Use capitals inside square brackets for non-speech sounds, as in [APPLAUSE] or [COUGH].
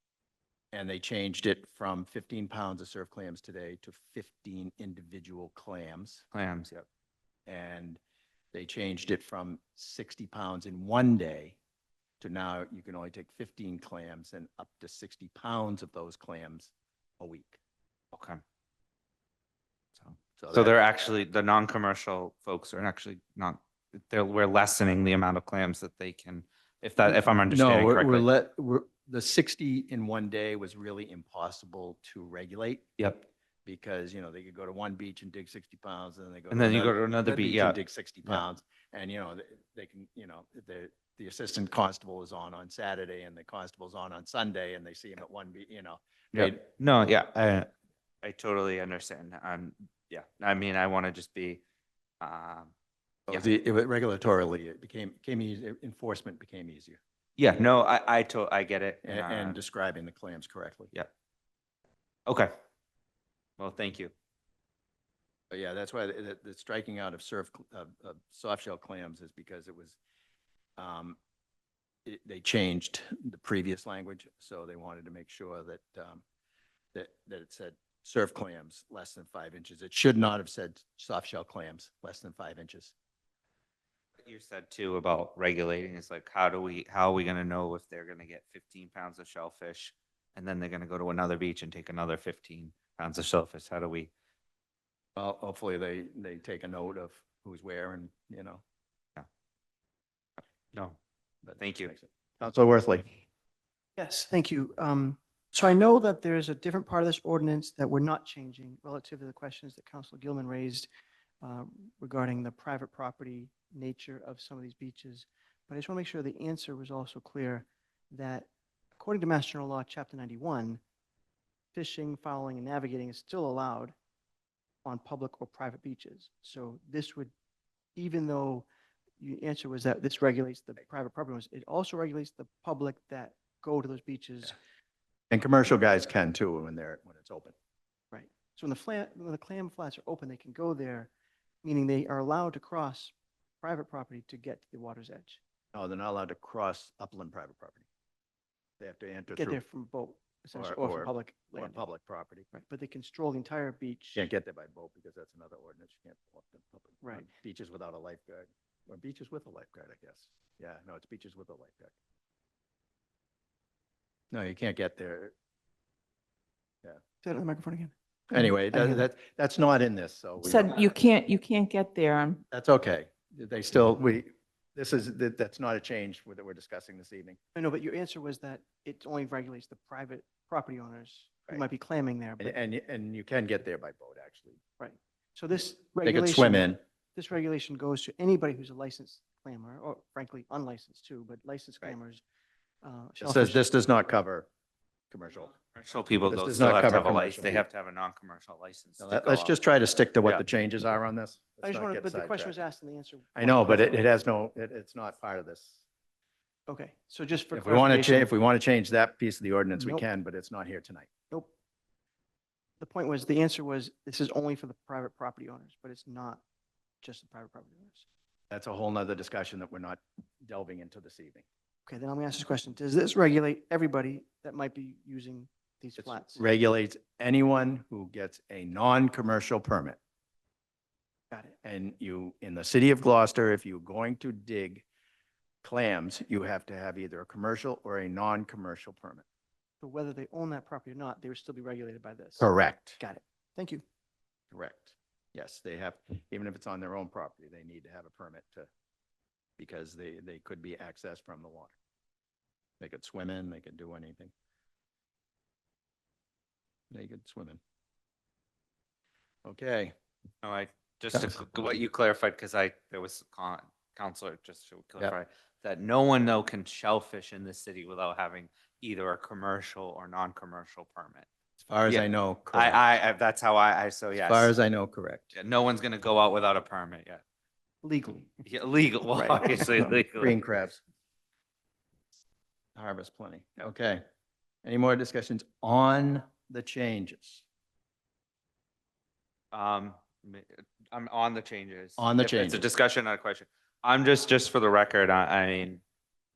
and they changed it from fifteen pounds of surf clams today to fifteen individual clams. Clams, yep. And they changed it from sixty pounds in one day to now you can only take fifteen clams and up to sixty pounds of those clams a week. Okay. So- So that- they're actually, the non-commercial folks are actually not, they're, we're lessening the amount of clams that they can, if that, if I'm No, understanding we're, we're correctly. let, we're, the sixty in one day was really impossible to regulate Yep. because, you know, they could go to one beach and dig sixty pounds and then they go. And then you go to another another beat, and yeah. Dig sixty Yeah. pounds and, you know, they, they can, you know, the, the assistant constable is on on Saturday and the constable's on on Sunday and they see him at one beat, you know. Yeah, Right. no, yeah, I, I totally understand. Um, yeah, I mean, I want to just be, um, Yeah. The, it wa- regulatorily, it became, became easy, enforcement became easier yeah, no, I, I to, I get it. a- and uh, describing the clams correctly. Okay. Well, thank you. But Uh, yeah, that's why the, the- the striking out of surf, cl- of, of soft shell clams is because it was, um, it, they changed the previous language, so they wanted to make sure that, um, that, that it said surf clams less than five inches. It should not have said soft shell clams less than five inches. What You said too about regulating, it's like, how do we, how are we gonna know if they're gonna get fifteen pounds of shellfish? And then they're gonna go to another beach and take another fifteen pounds of shellfish, how do we? Well, hopefully they, they take a note of who's where and, you know. No. but- Thank you. Counselor Worthley. Yes, thank you. Um, So I know that there is a different part of this ordinance that we're not changing relative to the questions that Councilor Gilman raised uh, regarding the private property nature of some of these beaches. But I just want to make sure the answer was also clear that according to Mass General Law, Chapter 91, fishing, fouling, and navigating is still allowed on public or private beaches. So this would, even though your answer was that this regulates the private property owners, it also regulates the public that go to those beaches. And commercial guys can too when they're, when it's open. Right. So when the flat, when the clam flats are open, they can go there, meaning they are allowed to cross private property to get to the water's edge, No, they're not allowed to cross upland private property. They have to enter get through there from boat, essentially, Or- or or- from public or land. public property. Right, but they can stroll the entire beach. Can't get there by boat because that's another ordinance. You can't walk the public. on Right. Beaches without a lifeguard, or beaches with a lifeguard, I guess. Yeah, no, it's beaches with a lifeguard. No, you can't get there. Say that on the microphone again. Anyway, I hear that, that, that's not in this, so. we Said don't- you can't, you can't get there on, That's okay. They still, we, this is, that, that's not a change that we're discussing this evening. I know, but your answer was that it only regulates the private property owners who Right. might be clamming there. And, But, and, and you can get there by boat, actually. so this They regulation. could swim in. this regulation goes to anybody who's a licensed clammer, or frankly, unlicensed too, but licensed Right. clammers. uh, It says shellfish- this does not cover commercial. Commercial people This though does still not have to cover have a license, commercial they people. have to have a non-commercial license. Now, to let- go Let's out. just try to stick to what Yeah. the changes are on this. I Let's just not wanted, get but the question was sidetracked. asked and the answer. I know, but it, it wasn't. has no, it, it's not part of this. Okay, so just for If we want to clarification, change, if we want to change that piece of the ordinance, we Nope. can, but it's not here tonight. Nope. The point was, the answer was, this is only for the private property owners, but it's not just the private property owners. That's a whole nother discussion that we're not delving into this evening. Okay, then I'm gonna ask this question. Does this regulate everybody that might be using these It flats? regulates anyone who gets a non-commercial permit. Got it. And you, in the city of Gloucester, if you're going to dig clams, you have to have either a commercial or a non-commercial permit. So whether they own that property or not, they would still be regulated by this. Correct. Got it. Thank you. Correct. Yes, they have, even if it's on their own property, they need to have a permit to, because they, they could be accessed from the water. They could swim in, they could do anything. They could swim in. Okay, No, I, just to, Council. [LAUGHS] c- what you clarified, because I, there was con, counselor, just to clarify, that no one though can shellfish in this city without having either a commercial or non-commercial permit. as far as Yeah, I oh, know, I, correct. I, I, that's how I, I, so As far yes. as I know, correct. Yeah, No one's gonna go out without a permit yet. Legally. Yeah, [LAUGHS] legal, well, Right. obviously Um, Green legally. crabs. Harvest plenty. Okay. Any more discussions on the changes? Um, ma- I'm on the changes. On the If It's changes. a discussion, not a question. I'm just, just for the record, I, I mean,